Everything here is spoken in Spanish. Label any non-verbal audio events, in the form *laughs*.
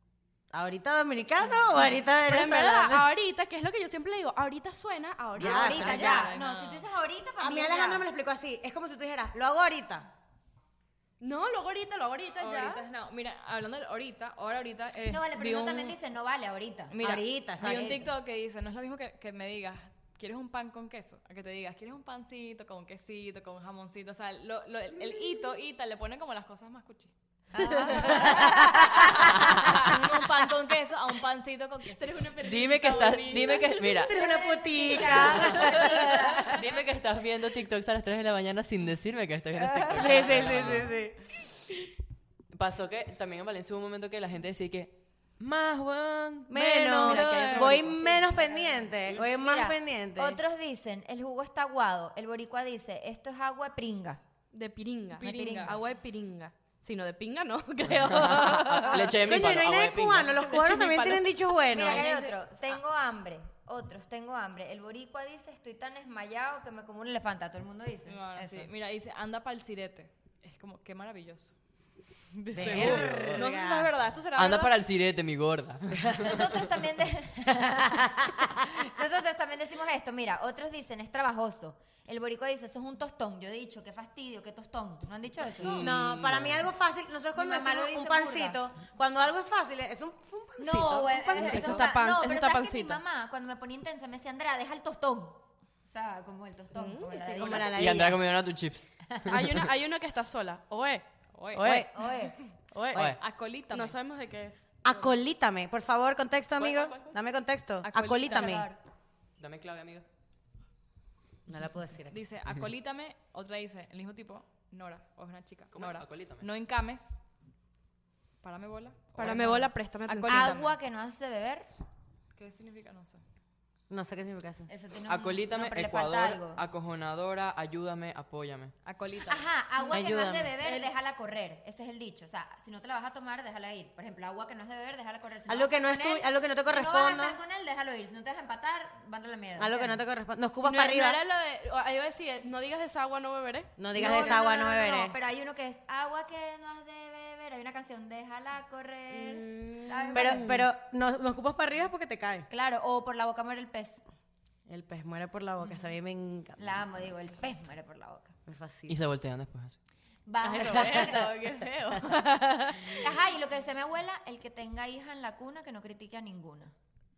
¿Ahorita dominicano o ahorita Pero en verdad, venezolano? ahorita, que es lo que yo siempre le digo, ahorita suena ahorita. Ya, ahorita, ajá, ya. ya, No, no. si tú dices ahorita, para A mí es Alejandro ya. me lo explicó así. Es como si tú dijeras, lo hago ahorita. No, luego ahorita, luego ahorita, Ahorita ya. es now. Mira, hablando de ahorita, ahora ahorita... eh, No, vale, vi pero uno un- también dice, no vale, ahorita. Mira, Ahorita, vi ahorita. un TikTok que dice, no es lo mismo que, que me digas, ¿quieres un pan con queso? A que te digas, ¿quieres un pancito con quesito, con jamoncito? O sea, lo- lo- el, el hito, hita, le ponen como las cosas más cuchis. Ah. O sea, *laughs* un pan con queso a un pancito con queso. Dime que estás, dime que, mira, Eres una putica. *laughs* dime que estás viendo TikToks a las 3 de la mañana sin decirme que estás *laughs* viendo TikToks. Sí, sí, sí, sí, sí. Pasó que también en Valencia hubo un momento que la gente decía que más one, Menos. menos. dos". voy menos pendiente. Voy más Mira, pendiente. Otros dicen, el jugo está aguado. El boricua dice, esto es agua de pringa. De piringa. De piringa. Agua de piringa. Si no, de pinga no, *laughs* creo. "Ah, Le eché mi Coño, *laughs* palo, no hay nada agua de de pinga. cubano. Los Le cubanos eché mi también palo. tienen dicho bueno. Mira, hay otro. Tengo hambre. Otros, tengo hambre. El boricua dice, estoy tan esmayado que me como un elefanta. Todo el mundo dice. No, no, eso. sí. Mira, dice, anda para el sirete. Es como, qué maravilloso. *laughs* De Verga. seguro. No sé si eso es verdad. Esto será Anda verdad. para el sirete, mi gorda. *laughs* Nosotros también, de- *laughs* Nosotros también decimos esto. Mira, otros dicen, es trabajoso. El boricua dice, eso es un tostón. Yo he dicho, qué fastidio, qué tostón. ¿No han dicho eso? No, para mí algo fácil, nosotros cuando mamá lo hacemos un dice pancito, cuando algo es fácil, es un, fue un pancito. No, fue güey, eh, un pancito. eso está pan- no, eso pero está ¿sabes que mi pancito. mamá, cuando me ponía intensa, me decía, Andrea, deja el tostón. O sea, como el tostón. como la como la ladilla. y Andrea comiendo tus chips. Hay una, hay uno que está sola. Oe. Oye, Oe. Oye, Oe. Oe. Acolítame. No sabemos de qué es. Acolítame, por favor, contexto, ¿Cuál, amigo. cuál, cuál, cuál? Dame contexto. Acolítame. Acolítame. claro. Dame clave, amigo. No la puedo decir. aquí. Dice, acolítame. Otra dice, el mismo tipo, Nora. O es una chica. ¿Cómo es? Nora. Acolítame. No encames. Párame bola. Párame bola, préstame atención. Acolítame. Agua que no hace beber, ¿Qué significa? No sé. No sé qué significa eso. eso tiene un... Acolítame, no, pero le falta Ecuador, algo. acojonadora, ayúdame, apóyame. Acolítame. Ajá, agua que no has de Ayúdame. beber, déjala correr. Ese es el dicho. O sea, si no te la vas a tomar, déjala ir. Por ejemplo, agua que no has de beber, déjala correr. Si Algo vas a que no estar es con tu- él, algo que no te Si no vas a corresponda. estar con él, déjalo ir. Si no te vas a empatar, manda a la mierda. Algo que no te ¿entiendes? corresponde. Nos No, cubas no para arriba. era lo de, o- ahí iba a decir, no digas esa agua, no beberé. No digas No, de esa agua, no, no, beberé. no, pero hay uno que es agua que no has de beber. Hay una canción, déjala correr. ¿Sabes? Mm, pero, pero nos, nos cubas para arriba porque te cae. Claro, o por la boca muere el pez. El pez muere por la boca, esa a mí me encanta. La amo, digo, el pez muere por la boca. Me Y fascina. se voltean después así. Baja. Ay, Roberto, qué feo. *laughs* Ajá, y lo que decía mi abuela, el que tenga hija en la cuna que no critique a ninguna.